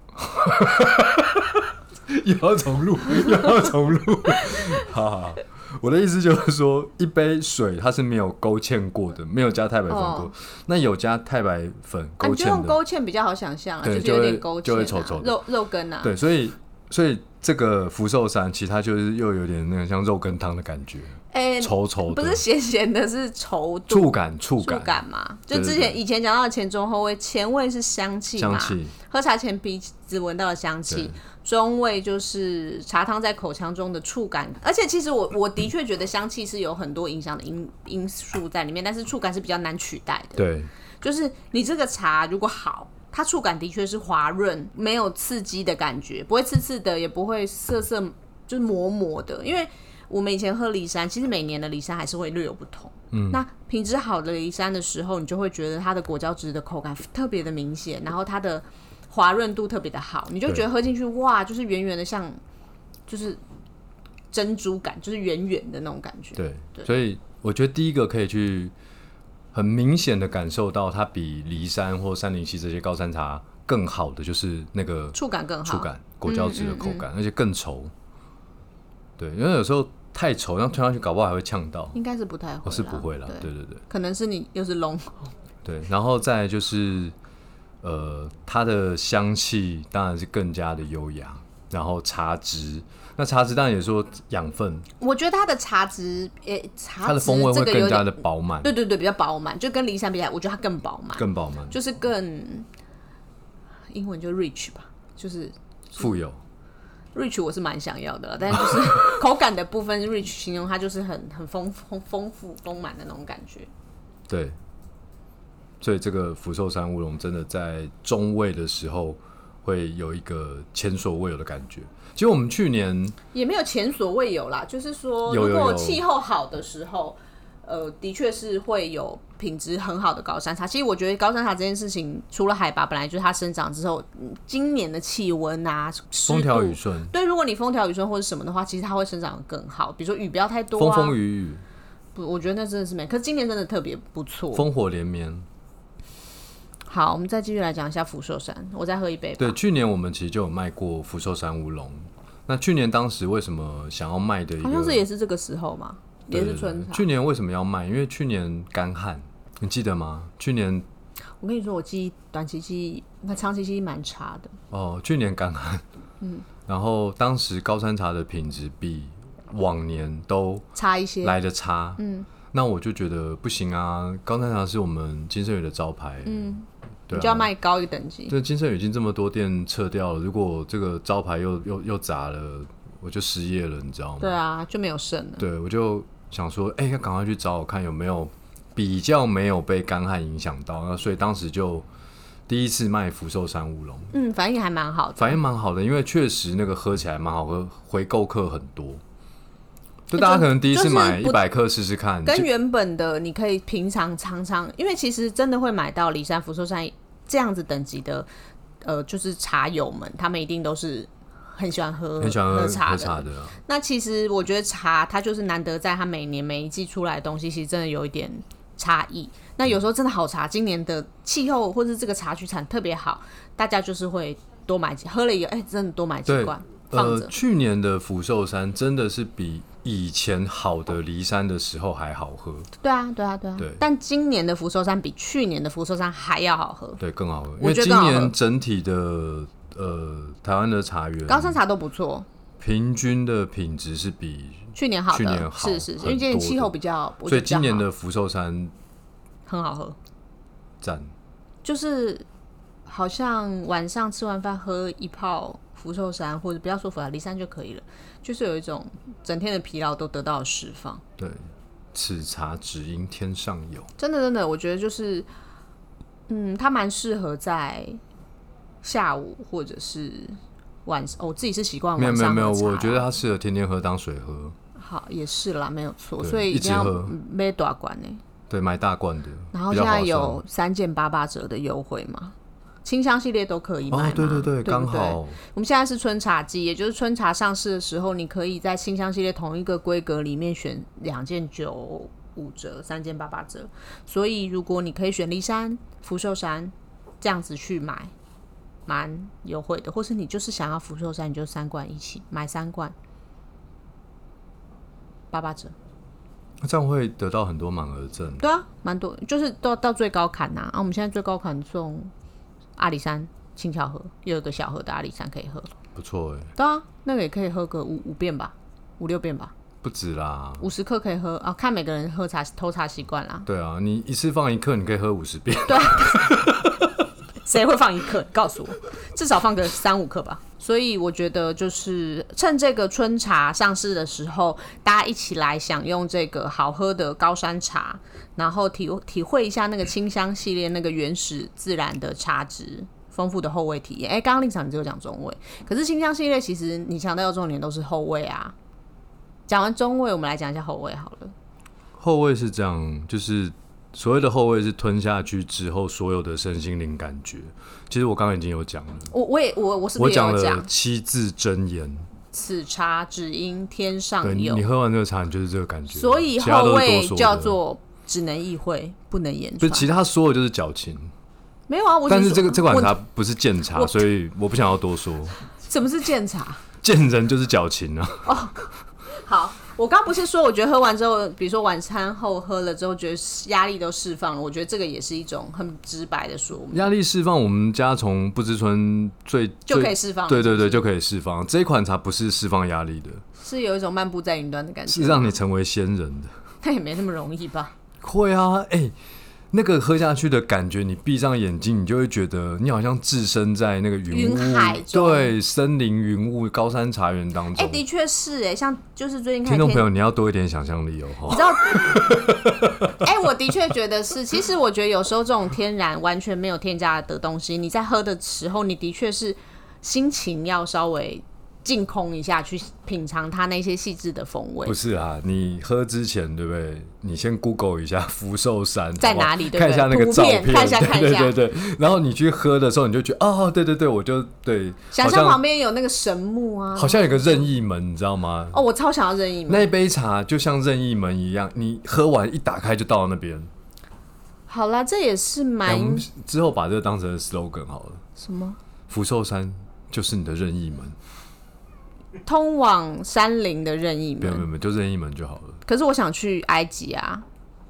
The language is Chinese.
又要重录，又要重录。 好好好，我的意思就是说，一杯水它是没有勾芡过的，没有加太白粉过，哦那有加太白粉啊，勾你就芡用的，勾芡比较好想象啊，对是有点就会勾芡啊，就会稠稠的肉肉羹啊。对，所以所以这个福寿山其实它就是又有点那个像肉羹汤的感觉，哎，稠稠不的，是咸咸的，是稠度。触感触触感感嘛，就对对之前以前讲到的前中后味，前味是香气香嘛，气喝茶前鼻子闻到的香气对，中味就是茶汤在口腔中的触感。而且其实我我的确觉得香气是有很多影响的因因素在里面，但是触感是比较难取代的。对就是你这个茶如果好。它触感的确是滑润，没有刺激的感觉，不会刺刺的，也不会涩涩，就是磨磨的。因为我们以前喝骊山，其实每年的骊山还是会略有不同。嗯，那品质好的骊山的时候，你就会觉得它的果胶质的口感特别的明显，然后它的滑润度特别的好，你就觉得喝进去哇，就是圆圆的像，就是珍珠感，就是圆圆的那种感觉。对对所以我觉得第一个可以去很明显的感受到它比骊山或三零七这些高山茶更好的就是那个触感更好。嗯触感果胶质的口感，而且更稠。对，因为有时候太稠，然后吞下去搞不好还会呛到。应该是不太会，我哦是不会啦，对对对可能是你又是龙对，然后再来就是，呃，它的香气当然是更加的优雅，然后茶汁，那茶汁当然也说养分，我觉得它的茶质，诶、茶它的质风味这会个更有加点，的饱满，对对对，比较饱满，就跟骊山比起来，我觉得它更饱满，更饱满，就是更英文就 rich 吧，就是富有。 rich 我是蛮想要的啦，但是就是 口感的部分 rich 形容它就是很很丰丰丰富丰满的那种感觉。对，所以这个福寿山乌龙真的在中味的时候会有一个前所未有的感觉。其实我们去年也没有前所未有啦，就是说，有有如果有气候好的时候，呃，的确是会有品质很好的高山茶。其实我觉得高山茶这件事情，除了海拔本来就是它生长之后，嗯今年的气温啊，湿风调度雨顺，对，如果你风调雨顺或者什么的话，其实它会生长得更好。比如说雨不要太多、风啊，风雨雨，不，我觉得那真的是美。可是今年真的特别不错。烽火连绵。好，我们再继续来讲一下福寿山，我再喝一杯吧。对，去年我们其实就有卖过福寿山乌龙。那去年当时为什么想要卖的一个？好像是也是这个时候嘛，对也是对春对茶。去年为什么要卖？因为去年干旱，你记得吗？去年我跟你说，我记忆短期记忆，那长期记忆蛮差的。哦，去年干旱，嗯，然后当时高山茶的品质比往年都差一些。来的差，嗯，那我就觉得不行啊。高山茶是我们金盛宇的招牌，嗯，对你就要啊。卖高一个等级。这金盛宇已经这么多店撤掉了，如果这个招牌又又又砸了，我就失业了，你知道吗？对啊，就没有剩了。对，我就想说，哎、要赶快去找我看有没有比较没有被干旱影响到。那所以当时就第一次卖福寿山乌龙，嗯，反应还蛮好的。反应蛮好的，因为确实那个喝起来蛮好喝，回购客很多。就欸大家就可能第一次就是买不一百克试试看，跟嗯就原本的你可以平常常常，因为其实真的会买到骊山、福寿山这样子等级的，呃，就是茶友们，他们一定都是很喜欢喝很喜欢喝喝茶的。茶的啊、那其实我觉得茶，它就是难得在它每年每一季出来的东西，其实真的有一点差异。那有时候真的好茶，今年的气候或是这个茶区产特别好，大家就是会多买几，喝了以后，哎、真的多买几对罐放呃着，。去年的福寿山真的是比以前好的离山的时候还好喝，对啊，对啊，对啊。对但今年的福寿山比去年的福寿山还要好喝，对，更好喝。因我为觉得今更好喝年整体的呃台湾的茶园高山茶都不错，平均的品质是比，去年好的，去年好是是是，很因为今年多气候的比较，我觉所得以比较今年好的福寿山很好喝，站就是好像晚上吃完饭喝一泡福寿山，或者不要说福寿离山就可以了，就是有一种整天的疲劳都得到了释放。对，此茶只应天上有。真的真的，我觉得就是，嗯，它蛮适合在下午或者是晚上，哦我自己是习惯没有晚没有上没有，喝茶啦我觉得它适合天天喝当水喝，好也是啦，没有错，对所以一定直要喝买大罐呢、对，买大罐的，然后比现较划在算有三件八八折的优惠嘛，清香系列都可以买嘛、哦，对对对，刚不对好我们现在是春茶季，也就是春茶上市的时候，你可以在清香系列同一个规格里面选两件九五折、三件八八折。所以如果你可以选骊山、福寿山这样子去买，蛮优惠的。或是你就是想要福寿山，你就三罐一起买三罐，八八折。这样会得到很多满额赠。对啊，蛮多，就是到到最高砍呐、啊。我们现在最高砍送阿里山青巧盒，又有一个小盒的阿里山可以喝。不错哎，对啊，那个也可以喝个五五遍吧，五六遍吧，不止啦。五十克可以喝啊，看每个人喝茶偷茶习惯啦。对啊，你一次放一克，你可以喝五十遍。 谁会放一克？你 告诉我，至少放个三五克吧。所以我觉得就是趁这个春茶上市的时候，大家一起来享用这个好喝的高山茶，然后体体会一下那个清香系列那个原始自然的茶质。丰富的后味体验，哎、刚刚令场你只有讲中味，可是清香系列其实你强调的重点都是后味啊。讲完中味，我们来讲一下后味好了。后味是这样，就是所谓的后味是吞下去之后所有的身心灵感觉。其实我刚刚已经有讲了，我我也我我是不我是也有了讲？七字真言。此茶只因天上对你，有，你喝完这个茶，你就是这个感觉。所以其他后都是位多说的叫做只能意会，不能言不传是，。其他所有就是矫情。没有啊，我只但是这个说这款茶我不是鉴茶，我所以我不想要多说。 什么是鉴茶？见人就是矫情啊，好，我刚不是说，我觉得喝完之后，比如说晚餐后喝了之后，觉得压力都释放了，我觉得这个也是一种很直白的说明。压力释放。我们家从不知村最就最可以释放了对对是不对，是就可以释放。这一款茶不是释放压力的，是有一种漫步在云端的感觉，是让你成为仙人的。那也没那么容易吧？会啊，哎、那个喝下去的感觉，你闭上眼睛，你就会觉得你好像置身在那个云雾云海中对，森林云雾、高山茶园当哎、中。的确是哎、像就是最近看听众朋天友，你要多一点想象力哦。 你知道？哎、我的确觉得是。其实我觉得有时候这种天然完全没有添加的东西，你在喝的时候，你的确是心情要稍微净空一下，去品尝它那些细致的风味不。是啊，你喝之前对不对？你先 Google 一下福寿山在好不好哪里对不对看一下那个照图片看一下看一对下对对对。然后你去喝的时候，你就觉得哦，对对对，我就对，想好象旁像边有那个神木啊，好像有个任意门，你知道吗？哦，我超想要任意门。那一杯茶就像任意门一样，你喝完一打开就到那边。好啦，这也是哎我蛮们之后把这个当成 slogan 好了，什么福寿山就是你的任意门，通往山林的任意没有没有门。没有，就任意门就好了。可是我想去埃及啊，